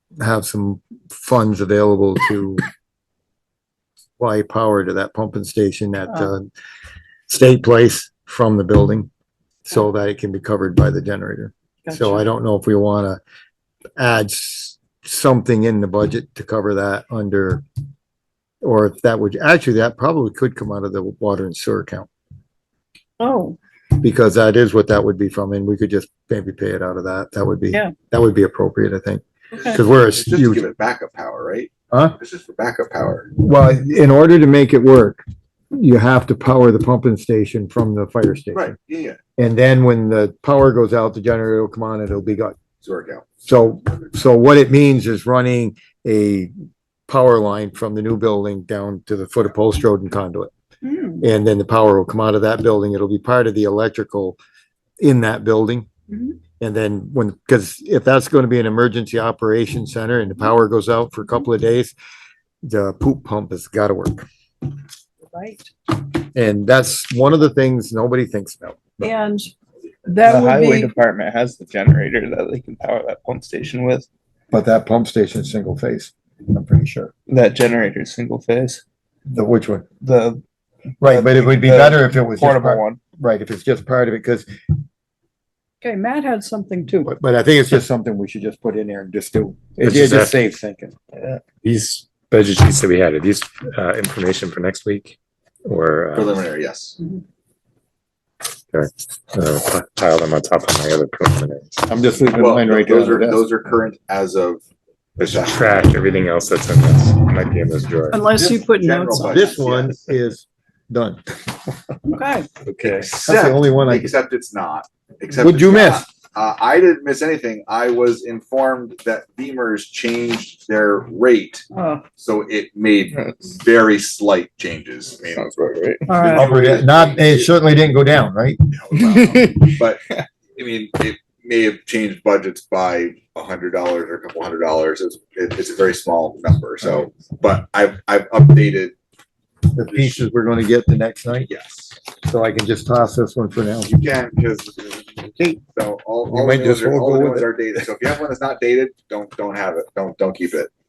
have some funds available to supply power to that pumping station at, uh, State Place from the building so that it can be covered by the generator. So I don't know if we want to add s- something in the budget to cover that under, or if that would, actually, that probably could come out of the water and sewer account, Oh, because that is what that would be from, and we could just maybe pay it out of that. That would be, Yeah. that would be appropriate, I think, okay. because we're a It's just to huge, give it backup power, right? huh? This is for backup power. Well, in order to make it work, you have to power the pumping station from the fire station. Right, yeah, yeah. And then when the power goes out, the generator will come on, and it'll be gone. It's work out. So So what it means is running a power line from the new building down to the foot of Post Road and conduit. Hmm, And then the power will come out of that building. It'll be part of the electrical in that building. Mhm. And then when, because if that's going to be an emergency operation center and the power goes out for a couple of days, the poop pump has got to work. Right, And that's one of the things nobody thinks about. and The that highway would be, department has the generator that they can power that pump station with. But that pump station is single phase, I'm pretty sure. That generator is single phase. The which one? Uh, The Right, but it would be The better if it was. just portable part- one. Right, if it's just part of it, because okay, Matt had something too. But, but I think it's just something we should just put in there and just do. It It's it just just- saves thinking. These budget sheets that we had, are these uh, information for next week? Or uh, Preliminary, yes. uh, pile them on top of my other preliminaries? I'm just leaving Well, mine right there. those on the are, desk. those are current as of. There's just trash, everything else that's in this, might be in this drawer. Unless you Just put general notes on. budget. This one Yes. is done. Okay, Okay. That's the only one I, Except it's not. Except would it's you miss? not. Uh, I didn't miss anything. I was informed that Beamer's changed their rate, oh, all so it made That's- very slight changes. I mean, Sounds about right. right. Upper- yeah, Not, it certainly didn't go down, right? but I mean, it may have changed budgets by a hundred dollars or a couple hundred dollars. It's, it- it's a very small number, so, but I've, I've updated, The pieces we're gonna get the next night, yes. so I can just toss this one for now. You can, because, so all, You all the might new just ones are, roll all the with new ones it. are dated. So if you have one that's not dated, don't, don't have it. Don't, don't keep it.